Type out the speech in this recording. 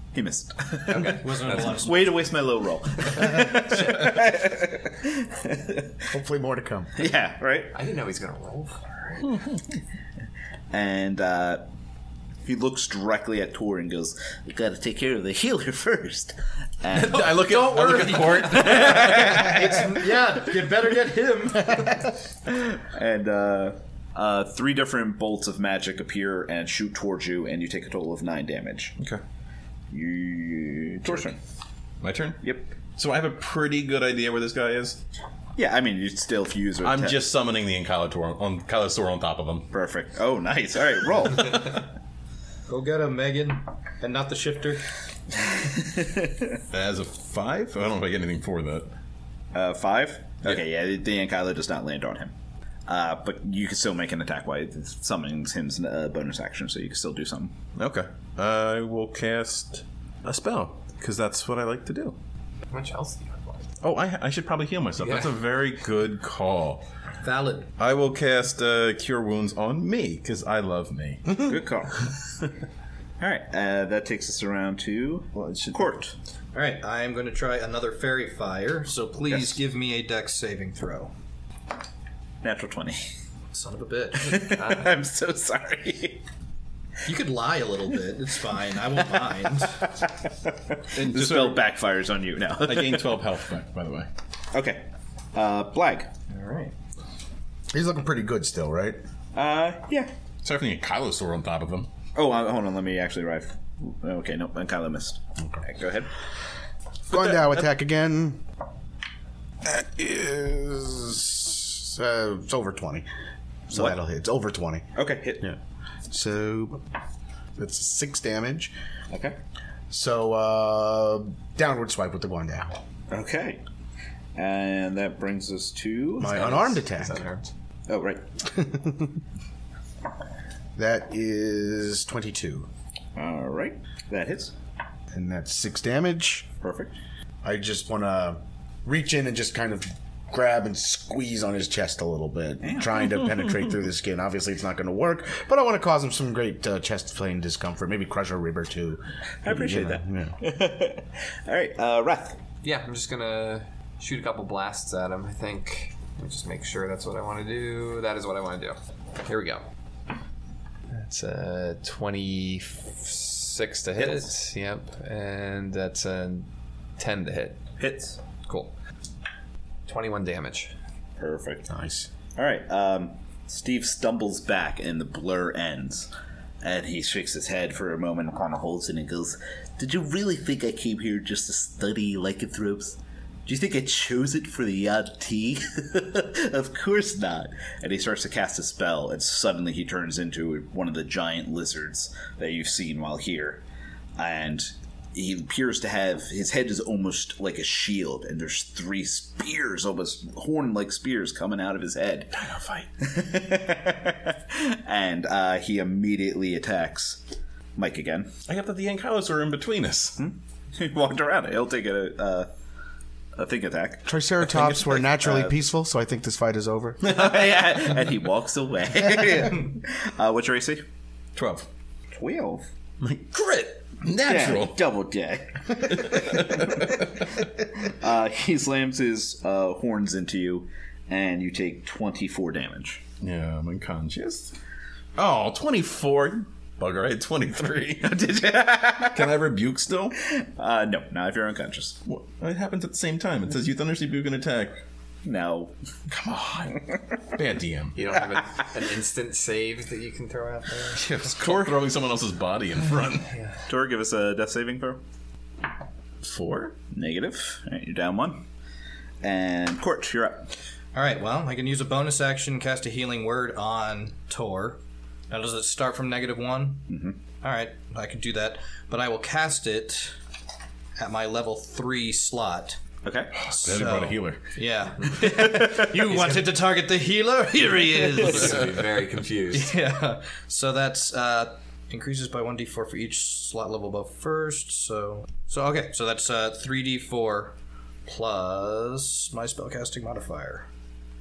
He missed. Wasn't a lot of Way to waste my low roll. Hopefully more to come. yeah, right. I didn't know he's gonna roll for it. And uh, he looks directly at Tor and goes, "We got to take care of the healer first. And I look at, Don't I look at Court. yeah, you better get him. and uh, uh, three different bolts of magic appear and shoot towards you, and you take a total of nine damage. Okay. You... Tor's turn. My turn? Yep. So I have a pretty good idea where this guy is. Yeah, I mean, you still if you use. it, I'm ten- just summoning the Encalator on Kalasaur on top of him. perfect. Oh, nice. All right, roll. Go get him, Megan, and not the shifter. As a five? I don't know if I get anything for that. Uh, five. Okay, yeah, the- the Ankylo does not land on him, uh, but you can still make an attack while it summons him's uh, bonus action, so you can still do something. Okay. I will cast a spell, because that's what I like to do. How much else do you have left? Oh, I, I should probably heal myself. That's a Yeah. very good call. Valid. I will cast uh, Cure Wounds on me, because I love me. Good call. All right, uh, that takes us around to court. All right, I am going to try another fairy fire. So please give me a dex saving throw. Natural twenty. Son of a bitch. Ah. I'm so sorry. you could lie a little bit. It's fine. I won't mind. And The just spell backfires on you now. I gain 12 health back, by the way. okay, uh, Blag. All right. He's looking pretty good still, right? Uh, yeah. So I have an Ankylosaur on top of him. Oh, uh, hold on. Let me actually arrive. Okay, nope. Ankylo missed. Okay, go ahead. Gondow attack again. That is uh, it's over twenty. So What? that'll hit. It's over twenty. Okay, hit. Yeah. So that's six damage. Okay. So uh, downward swipe with the Guandao. Okay. And that brings us to My unarmed attack. Oh, right. That is twenty-two, All right. That hits. and that's six damage. Perfect. I just want to reach in and just kind of grab and squeeze on his chest a little bit, trying to penetrate through the skin. Obviously, it's not going to work, but I want to cause him some great uh, chest plane discomfort. Maybe crush a rib or two. I appreciate Yeah, yeah. All right. Uh, Wrath. Yeah, I'm just gonna shoot a couple blasts at him. I think. Let me just make sure that's what I want to do. That is what I want to do. Here we go. That's a 26 to hit. Yep, and that's a 10 to hit. Hits. Cool. 21 damage. Perfect. Nice. All right. Um, Steve stumbles back and the blur ends. And he shakes his head for a moment and kind of holds it and goes, Did you really think I came here just to study lycanthropes? Do you think I chose it for the odd tea? of course not. And he starts to cast a spell, and suddenly he turns into one of the giant lizards that you've seen while here. And he appears to have his head is almost like a shield, and there's three spears, almost horn like spears, coming out of his head. Dino fight. and uh, he immediately attacks Mike again. I got that the Ankylos are in between us. Hmm? He walked around it. He'll take a, uh, a thing attack. Triceratops were naturally peaceful, so I think this fight is over. Yeah, and he walks away. uh, what's your AC? 12. 12. Crit! Yeah, Natural. double deck. uh, he slams his uh, horns into you, and you take 24 damage. Yeah, I'm unconscious. Oh, 24. Bugger, I had 23. Did you? Can I rebuke still? Uh, no, not if you're unconscious. What? It happens at the same time. It says you thunderous rebuke and attack. No. Come on. Bad DM. You don't have a, an instant save that you can throw out there. It's called throwing someone else's body in front. Tor, give us a death saving throw. Four? Negative. All right, you're down one. And Court, you're up. All right. Well, I can use a bonus action, cast a healing word on Tor. Now, does it start from negative one? Mm-hmm. All right, I can do that, but I will cast it at my level three slot. Okay. They So- brought a healer. Yeah. you wanted to target the healer? Here he is. He's gonna be very confused. yeah. So that's uh, increases by one d four for each slot level above first. So so okay. So that's uh three d four plus my spellcasting modifier.